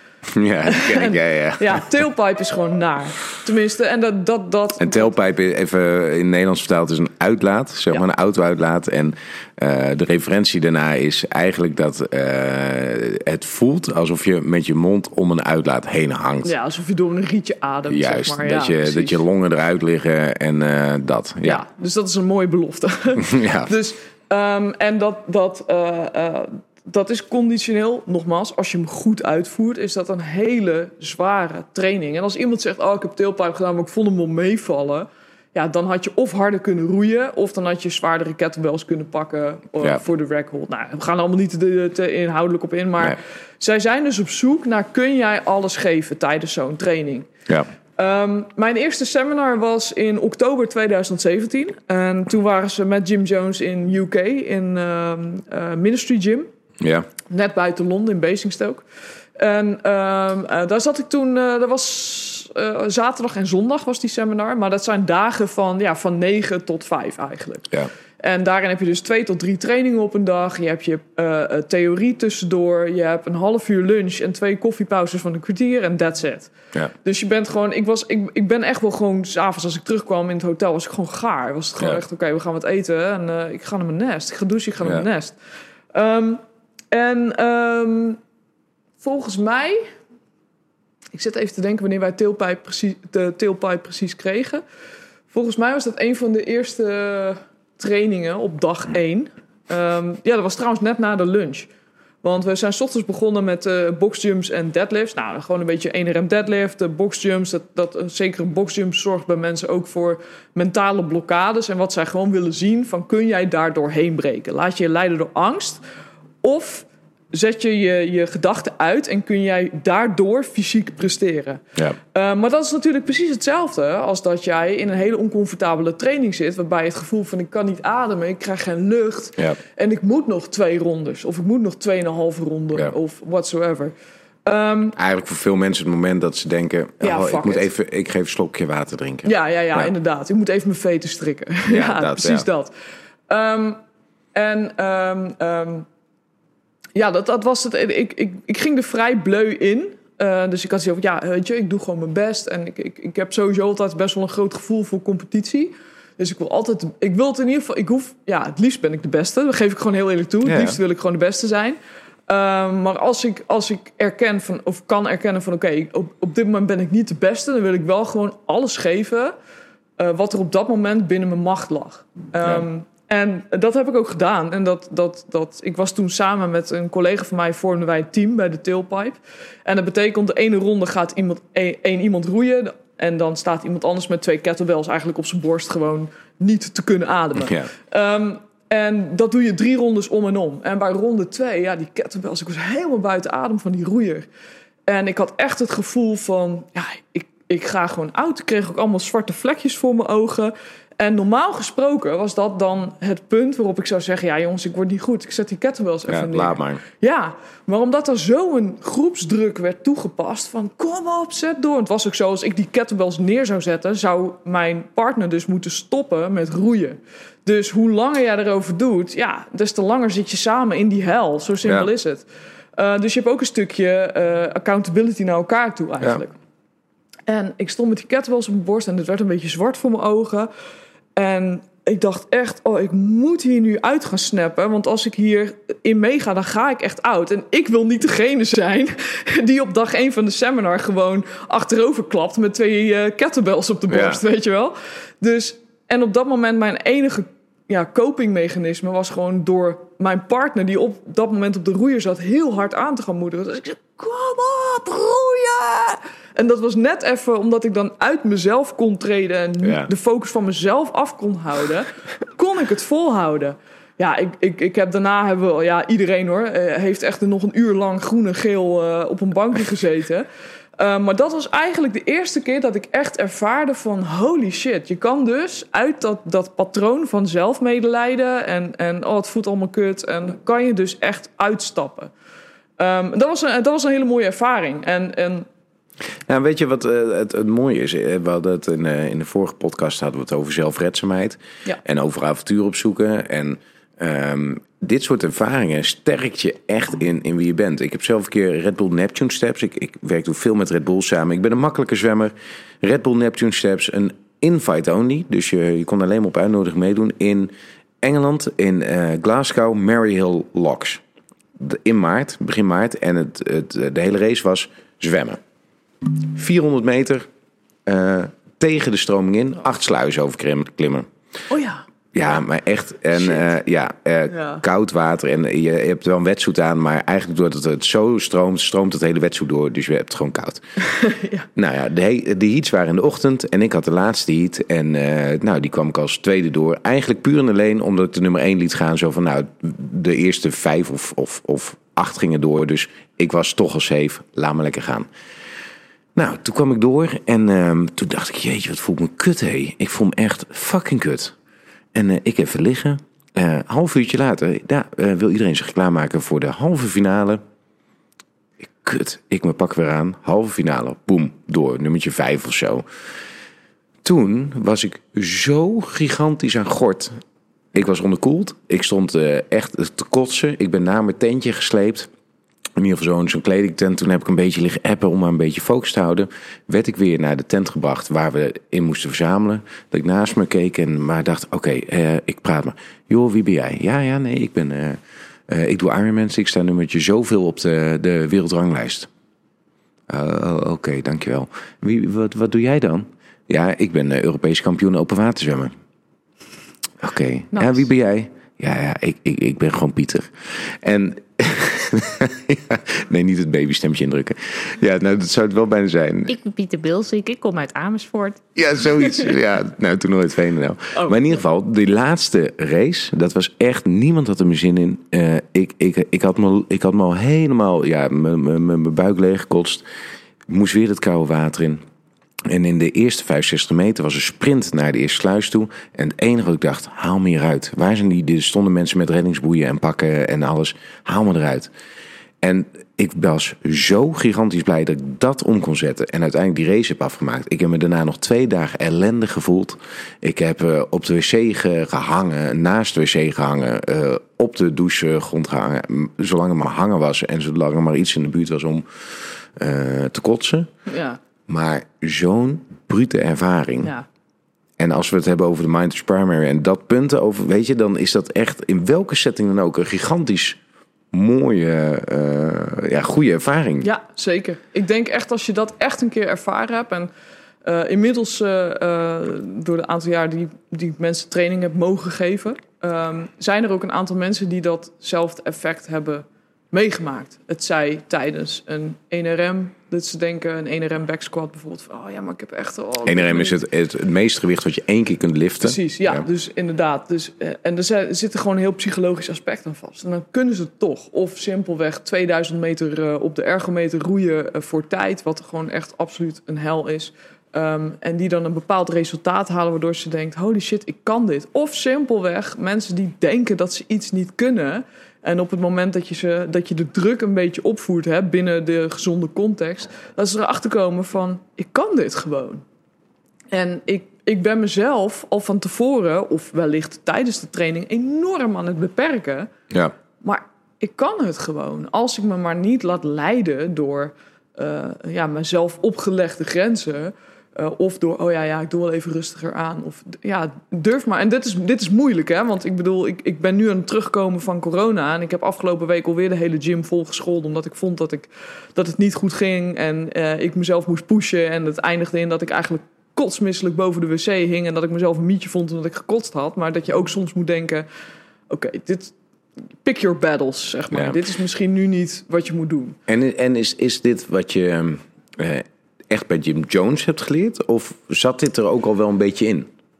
Ja, dat ken ik, ja, ja. ja, tailpipe is gewoon naar. Tenminste, en dat... dat, dat Een tailpipe, even in Nederlands vertaald, is een uitlaat. Zeg maar Ja. een auto-uitlaat. En uh, de referentie daarna is eigenlijk dat uh, het voelt alsof je met je mond om een uitlaat heen hangt. Ja, alsof je door een rietje ademt, Juist, zeg maar. dat, ja, je, precies. dat je longen eruit liggen en uh, dat. Ja. Ja, dus dat is een mooie belofte. ja. Dus, um, en dat, dat, uh, uh, dat is conditioneel. Nogmaals, als je hem goed uitvoert, is dat een hele zware training. En als iemand zegt, oh, ik heb tailpipe gedaan, maar ik vond hem wel meevallen. Ja, dan had je of harder kunnen roeien, of dan had je zwaardere kettlebells kunnen pakken eh, Ja. voor de rack hold. Nou, we gaan er allemaal niet te, te inhoudelijk op in, maar Nee. zij zijn dus op zoek naar, kun jij alles geven tijdens zo'n training? Ja. Ehm, mijn eerste seminar was in oktober 2017. En toen waren ze met Jim Jones in UK, in ehm, eh, Ministry Gym. Ja. Net buiten Londen, in Basingstoke. En ehm, eh, daar zat ik toen... eh dat was eh, zaterdag en zondag was die seminar. Maar dat zijn dagen van, ja, van 9 tot 5 eigenlijk. Ja. En daarin heb je dus twee tot drie trainingen op een dag. Je hebt je theorie tussendoor. Je hebt een half uur lunch en twee koffiepauzes van een kwartier. En that's it. Ja. Dus je bent gewoon, ik, was, ik, ik ben echt wel gewoon, s'avonds als ik terugkwam in het hotel, was ik gewoon gaar. Was het gewoon Ja. echt, oké, we gaan wat eten en ik ga naar mijn nest. Ik ga douchen, ik ga naar mijn nest. Ehm, en ehm, volgens mij, ik zit even te denken wanneer wij tailpipe precies, de tailpipe precies kregen. Volgens mij was dat een van de eerste trainingen op dag één. Ehm, ja, dat was trouwens net na de lunch. Want we zijn 's ochtends begonnen met eh boxjumps en deadlifts. Nou, gewoon een beetje 1 rem deadlift, de boxjumps. Dat, dat, een zekere boxjump zorgt bij mensen ook voor mentale blokkades. En wat zij gewoon willen zien, van kun jij daar doorheen breken? Laat je leiden door angst? Of zet je je, je gedachten uit en kun jij daardoor fysiek presteren? Ja. Uh, maar dat is natuurlijk precies hetzelfde als dat jij in een hele oncomfortabele training zit. Waarbij je het gevoel van ik kan niet ademen, ik krijg geen lucht. Ja. En ik moet nog twee rondes. Of ik moet nog tweeënhalve ronden. Ja. Of whatsoever. Ehm, Eigenlijk voor veel mensen het moment dat ze denken... Ja, oh, ik, moet it. even, ik geef een slokje water drinken. ja, ja, ja, inderdaad. Ik moet even mijn veten strikken. ja, dat, precies dat. Ehm, en ehm, ja, dat, dat was het. Ik, ik, ik ging er vrij bleu in. Eh, dus ik had zoiets van, ja, weet je, ik doe gewoon mijn best. En ik, ik, ik heb sowieso altijd best wel een groot gevoel voor competitie. Dus ik wil altijd, ik wil het in ieder geval, ik hoef, ja, het liefst ben ik de beste. Dat geef ik gewoon heel eerlijk toe. Het Ja. liefst wil ik gewoon de beste zijn. Ehm, maar als ik, als ik erken van, of kan erkennen van, oké, op, op dit moment ben ik niet de beste, dan wil ik wel gewoon alles geven eh, wat er op dat moment binnen mijn macht lag. Ehm, En dat heb ik ook gedaan. En dat, dat, dat, ik was toen samen met een collega van mij, vormden wij een team bij de tailpipe. En dat betekent, de ene ronde gaat iemand, één, één iemand roeien. En dan staat iemand anders met twee kettlebells eigenlijk op zijn borst gewoon niet te kunnen ademen. Ja. Ehm, en dat doe je drie rondes om en om. En bij ronde twee, ja, die kettlebells, ik was helemaal buiten adem van die roeier. En ik had echt het gevoel van, ja, ik, ik ga gewoon oud. Ik kreeg ook allemaal zwarte vlekjes voor mijn ogen. En normaal gesproken was dat dan het punt waarop ik zou zeggen... ja jongens, ik word niet goed. Ik zet die kettlebells even Ja, neer. laat maar. Ja, maar omdat er zo'n groepsdruk werd toegepast van kom op, zet door. Het was ook zo, als ik die kettlebells neer zou zetten, zou mijn partner dus moeten stoppen met roeien. Dus hoe langer jij erover doet, ja, des te langer zit je samen in die hel. Zo simpel Ja. is het. Uh, dus je hebt ook een stukje uh, accountability naar elkaar toe eigenlijk. En ik stond met die kettlebells op mijn borst en het werd een beetje zwart voor mijn ogen. En ik dacht echt, oh, ik moet hier nu uit gaan snappen. Want als ik hier in meega, dan ga ik echt oud. En ik wil niet degene zijn die op dag één van de seminar gewoon achterover klapt met twee uh, kettlebells op de borst, ja. weet je wel. Dus, en op dat moment mijn enige ja, copingmechanisme was gewoon door mijn partner, die op dat moment op de roeier zat, heel hard aan te gaan moedigen. Dus ik zei, kom op, roeien! En dat was net even omdat ik dan uit mezelf kon treden en Ja. de focus van mezelf af kon houden, kon ik het volhouden. Ja, ik, ik, ik heb daarna hebben we, ja, iedereen hoor, eh, heeft echt nog een uur lang groen en geel uh, op een bankje gezeten. Uh, maar dat was eigenlijk de eerste keer dat ik echt ervaarde van holy shit. Je kan dus uit dat, dat patroon van zelfmedelijden en, en oh het voelt allemaal kut. En kan je dus echt uitstappen. Um, dat, was een, dat was een hele mooie ervaring. En, en nou, weet je wat uh, het, het, mooie is? We hadden het in, uh, in de vorige podcast hadden we het over zelfredzaamheid. Ja. En over avontuur opzoeken. En um, dit soort ervaringen sterkt je echt in, in wie je bent. Ik heb zelf een keer Red Bull Neptune Steps. Ik, ik werk toen veel met Red Bull samen. Ik ben een makkelijke zwemmer. Red Bull Neptune Steps, een invite only. Dus je, je kon alleen maar op uitnodiging meedoen. In Engeland, in uh, Glasgow, Maryhill Locks. In maart, begin maart. En het, het, de hele race was zwemmen. 400 meter uh, tegen de stroming in. Acht sluizen overklimmen. Oh ja. Ja, maar echt. En eh, ja, eh, Ja. koud water. En je, je hebt wel een wetsuit aan, maar eigenlijk doordat het zo stroomt, stroomt het hele wetsuit door. Dus je hebt het gewoon koud. Ja. Nou ja, de, de heats waren in de ochtend en ik had de laatste heat. En eh, nou, die kwam ik als tweede door. Eigenlijk puur en alleen omdat ik de nummer één liet gaan. Zo van, nou, de eerste vijf of, of, of acht gingen door. Dus ik was toch al safe. Laat me lekker gaan. Nou, toen kwam ik door en ehm, toen dacht ik, jeetje, wat voel ik me kut, hé. Ik voel me echt fucking kut. En eh, ik even liggen. Eh half uurtje later ja, eh, wil iedereen zich klaarmaken voor de halve finale. Ik, kut, ik me pak weer aan. Halve finale, boem, door. Nummertje vijf of zo. Toen was ik zo gigantisch aan gort. Ik was onderkoeld. Ik stond echt te kotsen. Ik ben naar mijn tentje gesleept. In ieder geval zo'n zo'n kledingtent. Toen heb ik een beetje liggen appen om maar een beetje focus te houden. Werd ik weer naar de tent gebracht waar we in moesten verzamelen. Dat ik naast me keek en maar dacht, oké, eh, ik praat maar. Joh, wie ben jij? Ja, ja, nee, ik ben... eh, eh, ik doe Ironman. Ik sta nummertje zoveel op de, de wereldranglijst. Oh, oké, dankjewel. Wie, wat, wat doe jij dan? Ja, ik ben Europees kampioen open waterzwemmen. Oké. Nice. Ja, wie ben jij? Ja, ja, ik, ik, ik ben gewoon Pieter. En nee, niet het babystemmetje indrukken. Ja, nou, dat zou het wel bijna zijn. Ik ben Pieter Bilsik, ik kom uit Amersfoort. Ja, zoiets. ja, nou, toen nooit VNL. Oh. Maar in ieder geval, die laatste race, dat was echt, niemand had er mijn zin in. Eh, ik, ik, ik, had me, ik had me al helemaal, ja, mijn- buik leeggekotst. Ik moest weer het koude water in. En in de eerste 65 meter was een sprint naar de eerste sluis toe. En het enige wat ik dacht, haal me hieruit. Waar zijn die? Er stonden mensen met reddingsboeien en pakken en alles. Haal me eruit. En ik was zo gigantisch blij dat ik dat om kon zetten. En uiteindelijk die race heb afgemaakt. Ik heb me daarna nog twee dagen ellendig gevoeld. Ik heb eh, op de wc ge- gehangen, naast de wc gehangen. eh, op de douchegrond gehangen. Zolang het maar hangen was. En zolang er maar iets in de buurt was om eh, te kotsen. Ja, Maar zo'n brute ervaring. ja. En als we het hebben over de Minders Primary en dat punten over, weet je, dan is dat echt in welke setting dan ook een gigantisch mooie, eh, ja, goede ervaring. Ja, zeker. Ik denk echt als je dat echt een keer ervaren hebt. En eh, inmiddels, eh, door de aantal jaar die, die mensen training heb mogen geven, ehm, zijn er ook een aantal mensen die datzelfde effect hebben meegemaakt. Het zij tijdens een 1RM, dat ze denken, een 1RM back squat bijvoorbeeld. Van, oh ja, maar ik heb echt... Oh, ik 1RM heb is het, het, het meeste gewicht wat je één keer kunt liften. Precies, ja, Ja. dus inderdaad. Dus, eh, en er zi- zit er gewoon een heel psychologisch aspect aan vast. En dan kunnen ze toch. Of simpelweg 2000 meter eh, op de ergometer roeien eh, voor tijd, wat gewoon echt absoluut een hel is. Ehm, en die dan een bepaald resultaat halen, waardoor ze denkt: holy shit, ik kan dit. Of simpelweg mensen die denken dat ze iets niet kunnen. En op het moment dat je, ze, dat je de druk een beetje opvoert hè, binnen de gezonde context, dat ze erachter komen van: ik kan dit gewoon. En ik, ik ben mezelf al van tevoren, of wellicht tijdens de training, enorm aan het beperken. Ja. Maar ik kan het gewoon. Als ik me maar niet laat leiden door eh, ja, mezelf opgelegde grenzen. Eh, of door, oh ja, ja, ik doe wel even rustiger aan. Of ja, durf maar. En dit is, dit is moeilijk, hè? Want ik bedoel, ik, ik ben nu aan het terugkomen van corona. En ik heb afgelopen week alweer de hele gym volgescholden. Omdat ik vond dat, ik, dat het niet goed ging. En eh, ik mezelf moest pushen. En het eindigde in dat ik eigenlijk kotsmisselijk boven de wc hing. En dat ik mezelf een mietje vond omdat ik gekotst had. Maar dat je ook soms moet denken: oké, dit. Pick your battles, zeg maar. Ja. Dit is misschien nu niet wat je moet doen. En, en is, is dit wat je ehm, eh, echt bij Jim Jones hebt geleerd? Of zat dit er ook al wel een beetje in?